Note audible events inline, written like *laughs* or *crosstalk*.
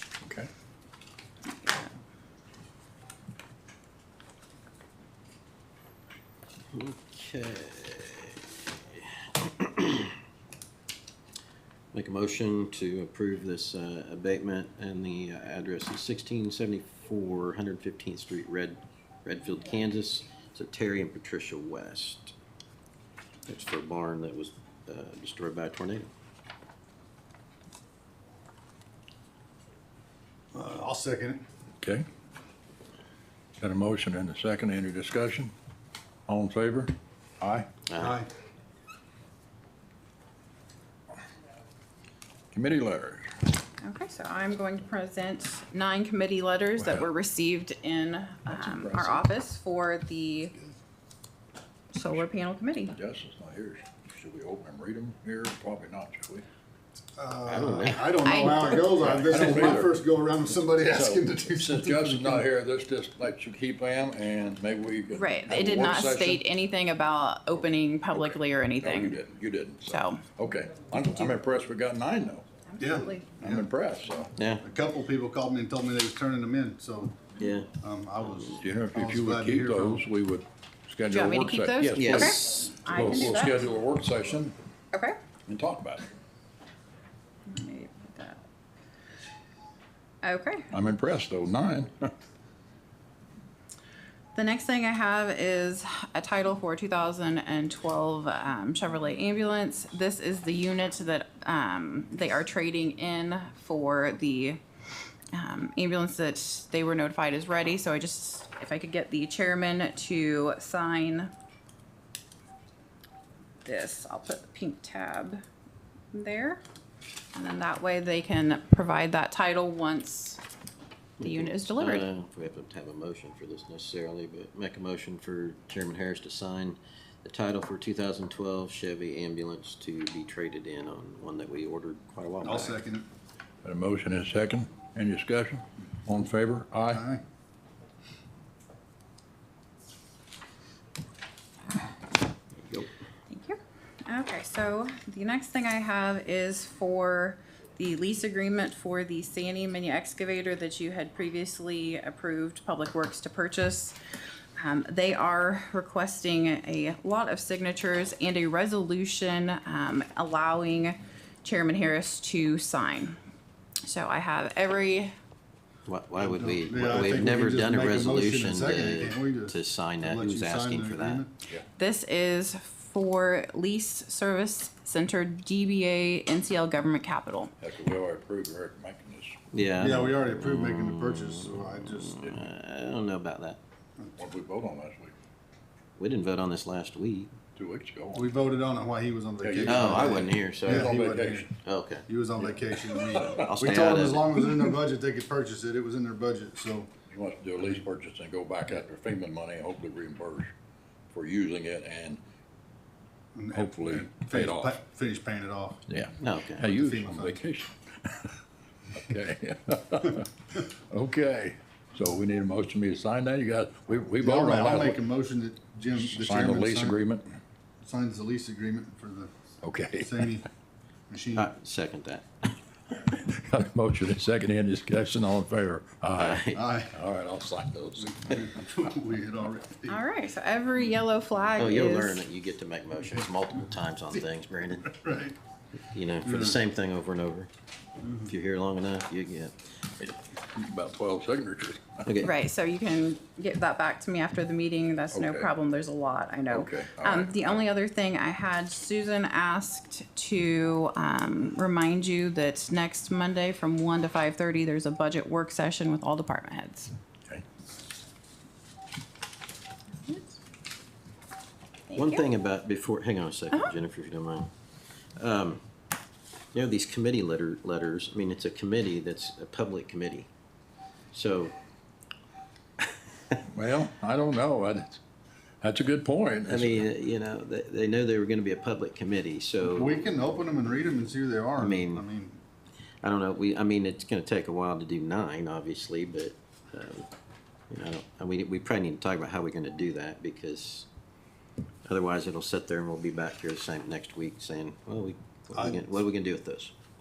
Okay. Make a motion to approve this uh, abatement and the uh, address is sixteen seventy-four, Hundred Fifteenth Street, Red, Redfield, Kansas. So Terry and Patricia West. It's for a barn that was uh, destroyed by a tornado. Uh, I'll second it. Okay. Got a motion and a second. Any discussion? All in favor? Aye. Aye. Committee letters. Okay, so I'm going to present nine committee letters that were received in um, our office for the solar panel committee. Justin's not here. Should we open and read them here? Probably not, should we? I don't know I- how it goes. I- This is don't my either. first go around with somebody asking to do Since something. Justin's not here, let's just let you keep them and maybe we. can Right, have a it did work not session. state anything about opening publicly or No, you anything. didn't. You didn't. So- Okay. I'm, I'm impressed we got nine though. Yeah. Absolutely. I'm impressed, so. Yeah, A couple people called me and told me they was turning them in, so, yeah. um, I was. You know, I if was you glad would to keep hear from those, we would schedule a want me to work keep session. those? Yes, please. Yes. I We'll, can do we'll that. schedule a work session Okay. and talk about it. Let me put that. Okay. I'm impressed though, *laughs* nine. The next thing I have is a title for 2012 um, Chevrolet ambulance. This is the unit that um, they are trading in for the um, ambulance that they were notified is ready. So I just, if I could get the chairman to sign this, I'll put the pink tab there. And then that way they can provide that title once the unit is I delivered. don't know Uh, if we have to have a motion for this necessarily, but make a motion for Chairman Harris to sign the title for two thousand twelve Chevy ambulance to be traded in on one that we ordered quite a while it. back. I'll second it. Got a motion and a second. Any discussion? All in favor? Aye. Aye. Yep. Thank you. Okay, so the next thing I have is for the lease agreement for the Sandy mini excavator that you had previously approved Public Works to purchase. Um, they are requesting a lot of signatures and a resolution, um, allowing Chairman Harris to sign. So I have every, Why, why would we, Yeah, I think we've we never can just done a make a motion and resolution second it, can't we, to, to- to sign I'll that, let you who's sign asking the for that? agreement. this is for Lease Service Center DBA NCL Government Capital. Heck, we already approved Eric making this. Yeah, I Yeah, we don't- already approved making the purchase, so I just, I don't know about that. What did we vote on last week? We didn't vote on this last week. Two weeks ago. we voted on it while he was on Yeah, you- vacation. Oh, I wasn't here, He was Yeah. so, on he wasn't vacation. okay. He was on vacation. Oh, We we *laughs* told stay him out of as it. long as it was in their budget, they could purchase it. It was in their budget, so. He wants to do a lease purchase and go back after FEMA money and hopefully reimburse for using it and hopefully pay it finish off. pa- Finish paying it off. Yeah. Hey, Oh, Okay. you the was FEMA on money. vacation. *laughs* Okay. *laughs* Okay, so we need a motion to sign that. You got, we, we I'll voted ma- on I'll make last week. a motion that Jim, the Sign the chairman lease sign- agreement. signs the lease agreement *laughs* for the Okay. Sandy machine. I second that. Got a motion and a second. Any discussion? All in favor? Aye. Aye. All right, I'll sign those. *laughs* We had already. *laughs* All right, so every yellow flag Oh, is. you'll learn that you get to make motions multiple times *laughs* on things, Brandon. Right. You know, for the same thing over and over. If you're here long enough, you get. About twelve signatures. *laughs* Okay. Right, so you can get that back to me after the meeting, that's no Okay. problem, there's a lot, I know. Okay, all Um, right. the only other thing I had, Susan asked to, um, remind you that next Monday from one to five thirty, there's a budget work session with all department heads. Okay. Thank One you. Uh-huh. thing about before, hang on a second, Jennifer, if you don't mind. Um, You know, these committee letter, letters, I mean, it's a committee that's a public committee. So, Well, I don't know. That's, that's a good point. I mean, uh, you know, they, they know they were gonna be a public committee, so, We can open them and read them and see who they are. I mean- I mean, I don't know, we, I mean, it's gonna take a while to do nine, obviously, but, um, you know, I don't- I- we, we probably need to talk about how we're gonna do that, because otherwise it'll sit there and we'll be back here the same next week saying, well, we, what are we I- gonna- what are we gonna do with this?